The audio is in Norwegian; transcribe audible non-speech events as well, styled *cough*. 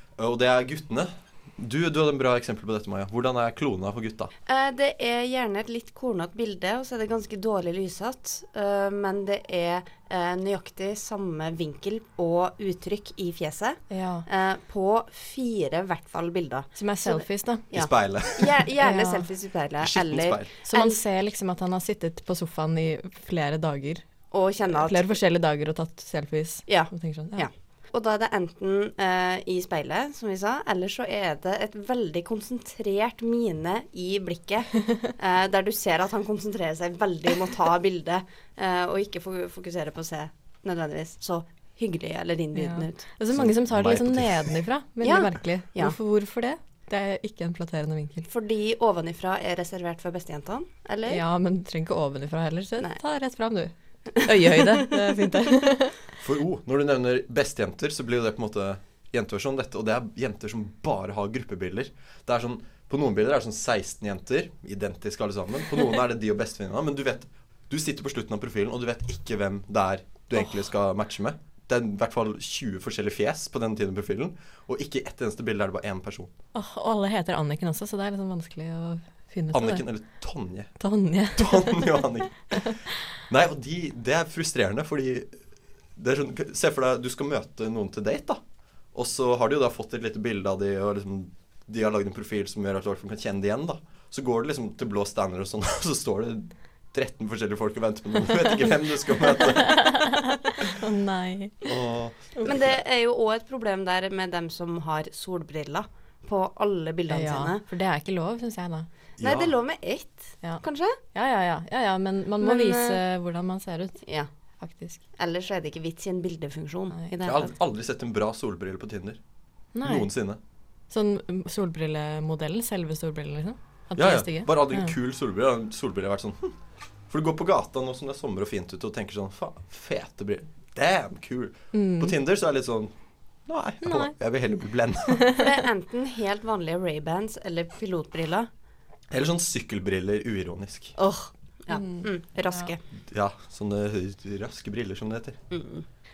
Eh, Og det er guttene. Du, du hadde en bra eksempel på dette, Maja. Hvordan er klona for gutta? Eh, Det er gjerne et litt kornete bilde, og så er det ganske dårlig lyssatt. eh, Men det er eh, nøyaktig samme vinkel og uttrykk i fjeset Ja. eh, på fire, i hvert fall, bilder. Som er selfies, da. I Ja. speilet. Gjer- Gjerne Ja. selfies i *laughs* speilet, Skittent eller speil. Så man ser liksom at han har sittet på sofaen i flere dager. Og kjenne at Flere forskjellige dager og tatt selfies. Ja. Og tenker sånn, Ja. ja. Og da er det enten eh, i speilet, som vi sa, eller så er det et veldig konsentrert mine i *laughs* blikket, eh, der du ser at han konsentrerer seg veldig om å ta bildet, eh, og ikke fo- fokusere på å se nødvendigvis så hyggelig eller Ja. innbydende ut. Det er så mange som tar det Meg på liksom tur. nedenifra. Veldig Ja. merkelig. Ja. Hvorfor, hvorfor det? Det er ikke en flatterende vinkel. Fordi ovenifra er reservert for bestejentene, eller? Ja, men du trenger ikke ovenifra heller, så Nei. ta rett fram, du. Øyehøyde, det er fint det. For O, når du nevner bestejenter, så blir jo det på en måte jenteversjon dette. Og det er jenter som bare har gruppebilder. Det er sånn, På noen bilder er det sånn 16 jenter, identiske alle sammen. På noen er det de og bestevenninna. Men du vet, du sitter på slutten av profilen, og du vet ikke hvem det er du egentlig skal matche med. Det er i hvert fall 20 forskjellige fjes på den tiden av profilen, og ikke i ett eneste bilde er det bare én person. Åh, og alle heter Anniken også, så det er liksom vanskelig å finne ut av det. Anniken eller Tonje. Tonje. Tonje og Anniken. Nei, og de, det er frustrerende, fordi det er sånn, Se for deg du skal møte noen til date, da. Og så har de jo da fått et lite bilde av de, og liksom, de har lagd en profil som gjør at folk kan kjenne det igjen, da. Så går du liksom til blå stander og sånn, *laughs* og så står det 13 forskjellige folk og venter på noen. Du vet ikke hvem du skal møte. Å nei. Og, *laughs* Men det er jo òg et problem der med dem som har solbriller på alle bildene Ja, sine. for det er ikke lov, syns jeg da. Nei, Ja. det lå med ett, Ja. kanskje? Ja, ja, ja, ja, ja men man må Men, eh, vise hvordan man ser ut, Ja. faktisk. Ellers så er det ikke vits i en bildefunksjon. Nei. I det jeg hele har tatt. aldri- aldri sett en bra solbrille på Tinder. Nei. Noensinne. Sånn solbrillemodellen, selve solbrillen, liksom. At de Ja, er ja. stygge. Bare aldri en Ja. kul solbrille. En solbrille har vært sånn hm. For du går på gata nå som det er sommer og fint ute, og tenker sånn faen, fete briller. Damn, kul. Mm. På Tinder så er det litt sånn Nei, jeg, Nei. jeg vil heller bli blenda. For det er enten helt vanlige Ray-bands eller pilotbriller. *laughs* Eller sånn sykkelbriller uironisk. Åh, ja. mm, Raske. Mm, Ja, sånne raske briller som det heter.